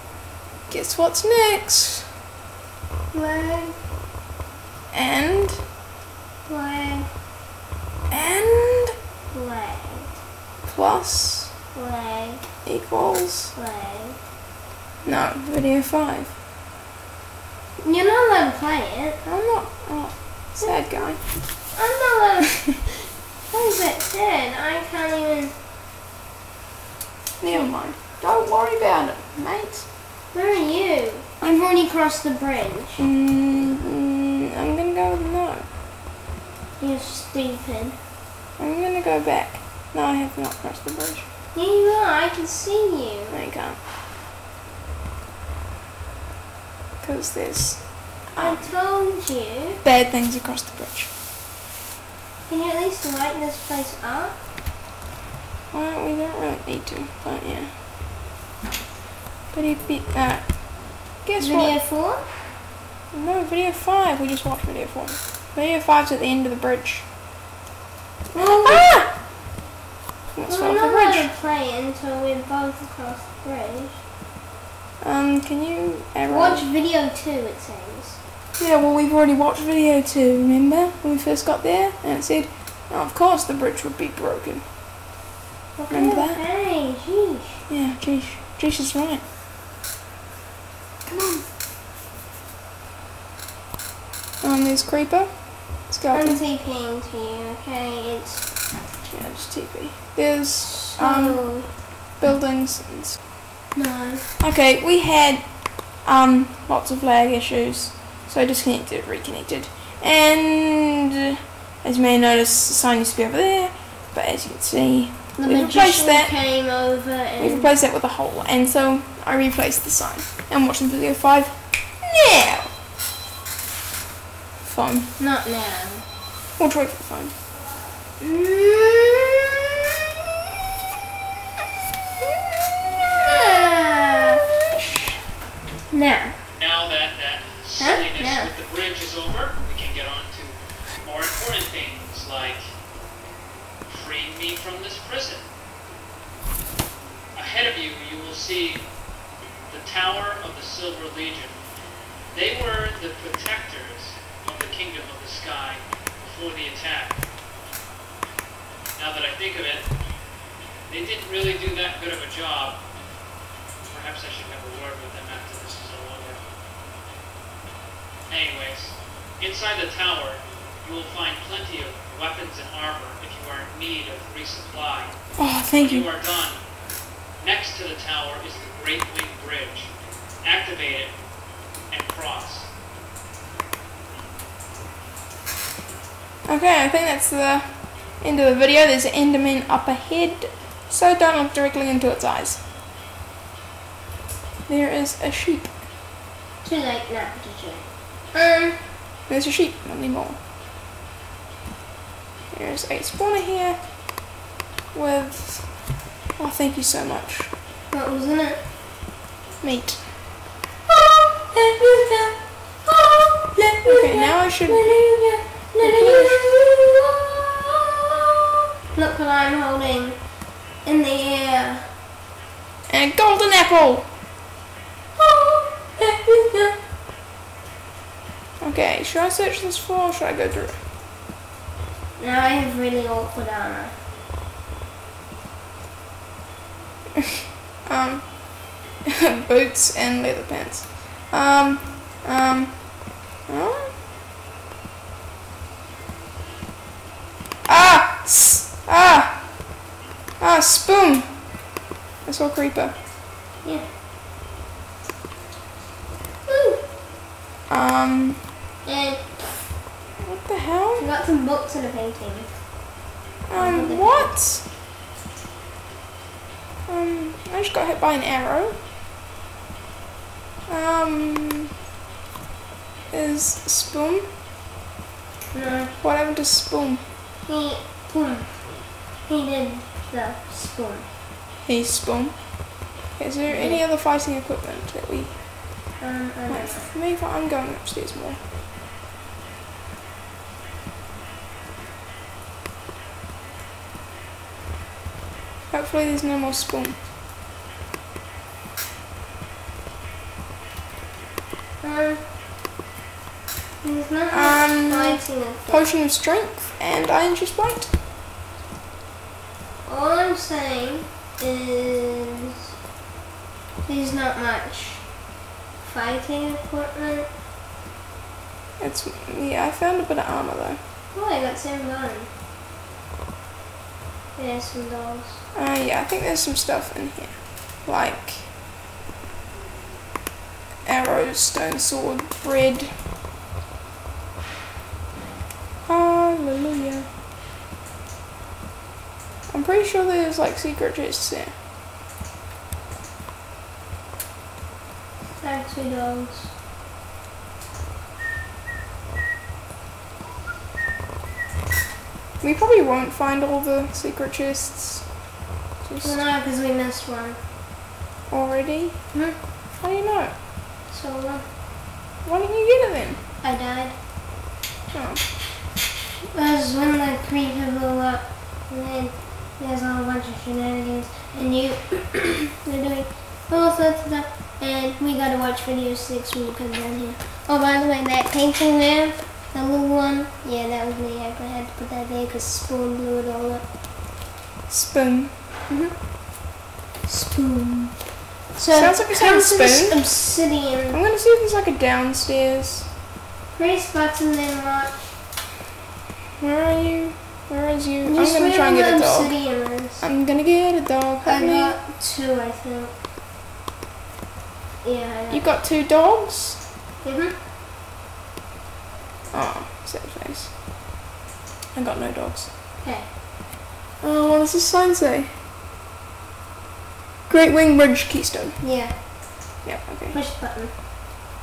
Guess what's next? Leg, And play, and play. plus leg, equals leg. no video five. You're not allowed to play it. I'm not. Oh, sad guy. I'm not allowed to play that said. I can't even. Never mind. Don't worry about it, mate. Where are you? I've already crossed the bridge. Mm, mm, I'm gonna go with no. You're stupid. I'm gonna go back. No, I have not crossed the bridge. Yeah, you are. I can see you. No, you can't. Because there's I um, told you. bad things across the bridge. Can you at least light this place up? Well, we don't really need to, but yeah. But it be uh, guess Video what? four? No, video five. We just watched video four. Video five's at the end of the bridge. Well, Ah! Let's well, go we're off the not allowed bridge. to play until we're both across the bridge. Um, can you? Watch video two, it says. Yeah, well, we've already watched video two. Remember when we first got there, and it said, oh, "Of course, the bridge would be broken." Remember that? Hey, jeez. Yeah, Jeesh. Jeesh is right. Um, there's Creeper. Let's go. I'm. TPing to you, okay? It's Yeah, just TP. There's um buildings. No. Okay, we had um lots of lag issues, so I disconnected, reconnected, and as you may notice, the sign used to be over there, but as you can see, The We've replaced magician that. came over we've replaced that with a hole, and so I replaced the sign. I'm watching video five now. Phone. Not now. We'll try for the phone. Now. Now that that Huh? silliness Yeah. with the bridge is over, we can get on to more important things like freeing me from this prison. Ahead of you, you will see the Tower of the Silver Legion. They were the protectors of the Kingdom of the Sky before the attack. Now that I think of it, they didn't really do that good of a job. Perhaps I should have a word with them after this is all over. Anyways, inside the tower, you will find plenty of weapons and armor if you are in need of resupply. Oh, thank When you. you are done, next to the tower is the Great Wing Bridge. Activate it and cross. Okay, I think that's the end of the video. There's an Enderman up ahead, so don't look directly into its eyes. There is a sheep. Too late now to check. Um, There's a sheep, not anymore. There's a spawner here with. Oh, thank you so much. what was in it? Meat. Okay, now I should. Look what I'm holding in the air. And a golden apple. Okay, should I search this floor or should I go through? Now I have really awkward armor. Um, boots and leather pants. Um, um, oh. Ah! S- ah! Ah, spoon! I saw a creeper. Yeah. Woo! Um, And what the hell? we got some books and a painting. Um, what? Um, I just got hit by an arrow. Um, is Spoon? No, What happened to Spoon? he, boom. He did the spoon. Hey, Spoon. Is there any other fighting equipment that we Um, I don't know. maybe I'm going upstairs more. Hopefully there's no more Spoon. Um, there's not Um, much fighting. Potion of Strength and Iron Chest Plate. All I'm saying is there's not much fighting equipment. It's yeah, I found a bit of armor though. Oh, I got some gun. There's some dolls. Uh, yeah, I think there's some stuff in here, like arrows, stone sword, bread. Hallelujah. I'm pretty sure there's like secret chests there. Back two We probably won't find all the secret chests. Just Well, no, because we missed one. already. Hmm? How do you know? So uh, Why didn't you get it then? I died. Oh. That was when the creeper blew up. And then there's a whole bunch of shenanigans. And you they're doing all sorts of stuff. And we gotta watch video six when you come down here. Oh, by the way, that painting there, the little one, yeah, that was me. I had to put that there because Spoon blew it all up. Spoon. Spoon. So Sounds like you're saying come to this spoon. Obsidian. I'm gonna see if there's like a downstairs. Press button then watch. Where are you? Where is you? Just I'm gonna try and get a dog. Is. I'm gonna get a dog. I Help me. got two, I think. Yeah, I got You got two dogs? Mhm. Oh, sad face. I got no dogs. Okay. Oh, what does this sign say? Great Wing Bridge Keystone. Yeah. Yep, okay. Push button.